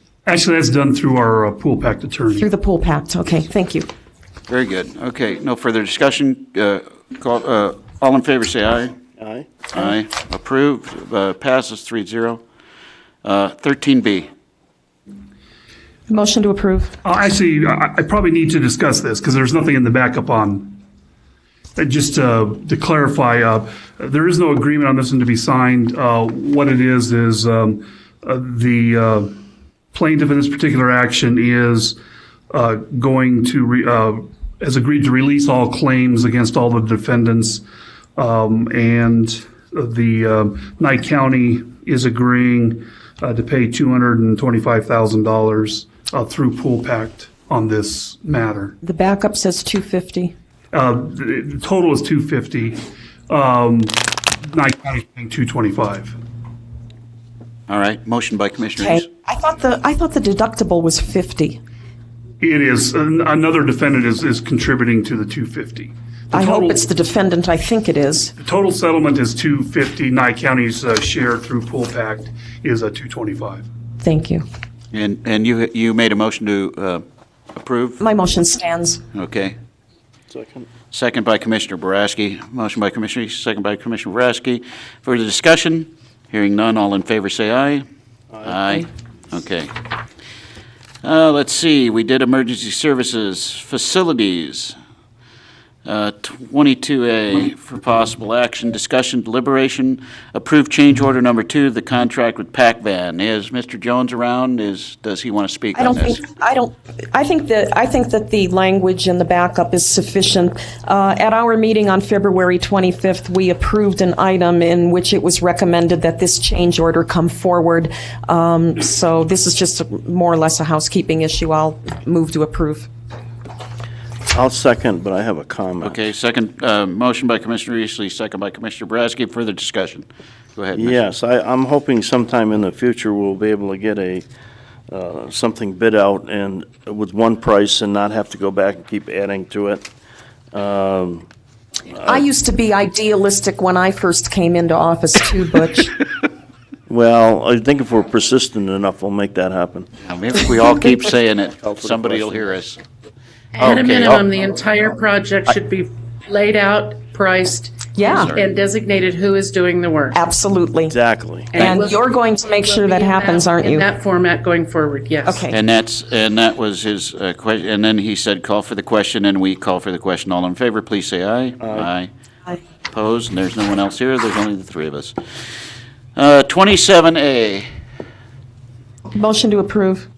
Actually, that's done through our uh, pool pact attorney. Through the pool pact? Okay, thank you. Very good. Okay, no further discussion. Uh, call- uh, All in favor, say aye. Aye. Aye. Approved, Uh, passes 3-0. Uh, 13B. Motion to approve. Uh, Actually, I I probably need to discuss this because there's nothing in the backup on. And just uh, to clarify, uh, there is no agreement on this one to be signed. Uh, What it is, is um, uh, the uh, plaintiff in this particular action is uh, going to, re- uh, has agreed to release all claims against all the defendants. Um, And the um, Knight County is agreeing uh, to pay $225,000 uh, through Pool Pact on this matter. The backup says 250. Uh, The the total is 250. um, Knight County's paying 225. All right, motion by Commissioner Okay. East. I thought the, I thought the deductible was 50. It is, an- another defendant is, is contributing to the 250. The I hope total- it's the defendant. I think it is. Total settlement is 250. Nye County's uh, share through Pool Pact is uh, 225. Thank you. And, and you, you made a motion to uh, approve? My motion stands. Okay. Second. Second by Commissioner Boraski. Motion by Commissioner East, second by Commissioner Boraski. Further discussion? Hearing none, all in favor say aye. Aye. Okay. Uh, let's see, we did emergency services, facilities. Uh, 22A for possible action, discussion, deliberation, approve change order number two, the contract with Pac Van. Is Mr. Jones around? Is, does he want to speak I on don't this? think, I don't, I think that, I think that the language in the backup is sufficient. Uh, At our meeting on February 25th, we approved an item in which it was recommended that this change order come forward. Um, So this is just a- more or less a housekeeping issue. I'll move to approve. I'll second, but I have a comment. Okay, second, uh, motion by Commissioner Eastley, second by Commissioner Boraski. Further discussion? Go ahead. Mr. Yes, I, I'm hoping sometime in the future we'll be able to get a, uh, something bid out and with one price and not have to go back and keep adding to it. I used to be idealistic when I first came into office too, Butch. Well, I think if we're persistent enough, we'll make that happen. Now, maybe If we all keep saying it, Call for the somebody will question. hear us. At a Okay. oh. minimum, the entire project should be laid out, priced, Yeah. and designated who is doing the work. Absolutely. Exactly. And you're going to make sure that happens, aren't In you? that format going forward, yes. Okay. And that's, and that was his uh, question, and then he said, call for the question, and we call for the question. All in favor, please say aye. Aye. Aye. Opposed, and there's no one else here, there's only the three of us. Uh, 27A, Motion to approve.